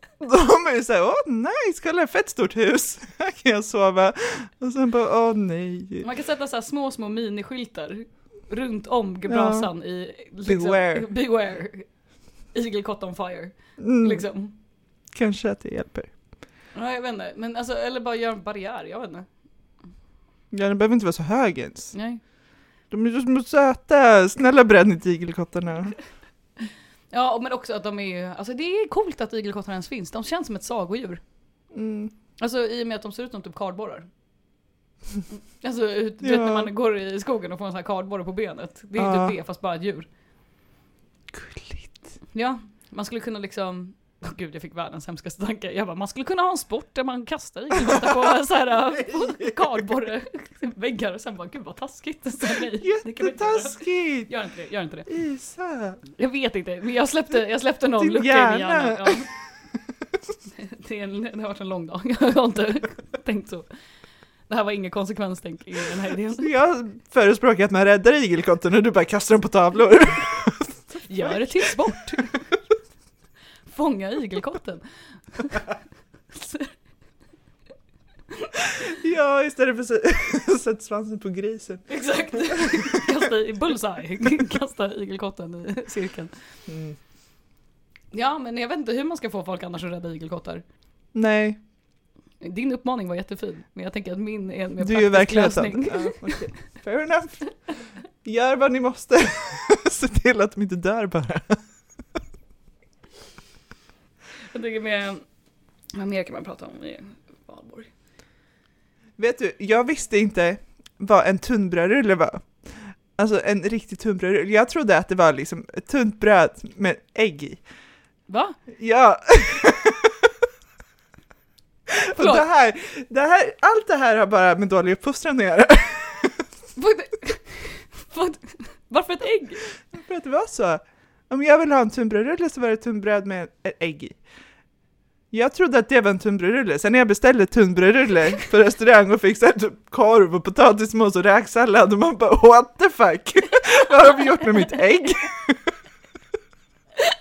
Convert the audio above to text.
De är ju såhär, åh nice, kolla ett fett stort hus, här kan jag sova. Och sen bara, åh nej. Man kan sätta så här små, små miniskyltar runt om brasan i liksom, Beware. beware. Igelkott on fire. Mm, Liksom. Kanske att det hjälper. Ja, jag vet inte. Men alltså, eller bara göra en barriär, jag vet inte. Ja, den behöver inte vara så hög ens. Nej. De är så små söta, snälla bränn inte igelkottarna. Ja, och men också att de är ju, alltså det är coolt att igelkottar ens finns. De känns som ett sagodjur. Mm. Alltså i och med att de ser ut som typ kardborrar. Alltså, ut, du vet Ja. när man går i skogen och får en sån här kardborre på benet. Det är ju Ja. typ det, fast bara ett djur. Gulligt. Ja, man skulle kunna liksom Åh gud, jag fick världens hemskaste tanke. Jag bara, man skulle kunna ha en sport där man kastar igelkottar på så här, äh, på kardborre, väggar och sen bara, gud vad taskigt. Så, nej, det kan vi inte göra. Jättetaskigt! Gör inte det, gör inte det. Isa! Jag vet inte, men jag släppte, jag släppte någon Din lucka i min hjärna. hjärna. Ja. Det, är en, det har varit en lång dag, jag har inte tänkt så. Det här var ingen konsekvenstänk i den här idén. Jag förespråkar att man räddar igelkottarna och du bara kastar dem på tavlor. Gör det till sport! Fånga igelkotten. Ja, istället för att sätta svansen på grisen. Exakt! Kasta i bullseye, kasta igelkotten i cirkeln. Mm. Ja, men jag vet inte hur man ska få folk annars att rädda igelkottar. Nej, Din uppmaning var jättefin, men jag tänker att min är en mer du är ju praktisk verkligen lösning. sån. Ja, okej. Fair enough. Gör vad ni måste. Se till att de inte dör bara. Jag tänker med, vad mer kan man prata om i Valborg? Vet du, jag visste inte vad en tunnbrödsrulle var. Alltså en riktig tunnbrödsrulle. Jag trodde att det var liksom ett tunt bröd med ägg i. Va? Ja. Och Förlåt. det här, det här, allt det här har bara med dålig uppfostran att göra. Vad- vad- Varför ett ägg? För att det var så. Om jag ville ha en tunnbrödsrulle så var det tunnbröd med ett ägg i. Jag trodde att det var en tunnbrödsrulle, sen när jag beställde tunnbrödsrulle på restaurang och fick så här typ korv och potatismos och räksallad och man bara what the fuck, vad har de gjort med mitt ägg?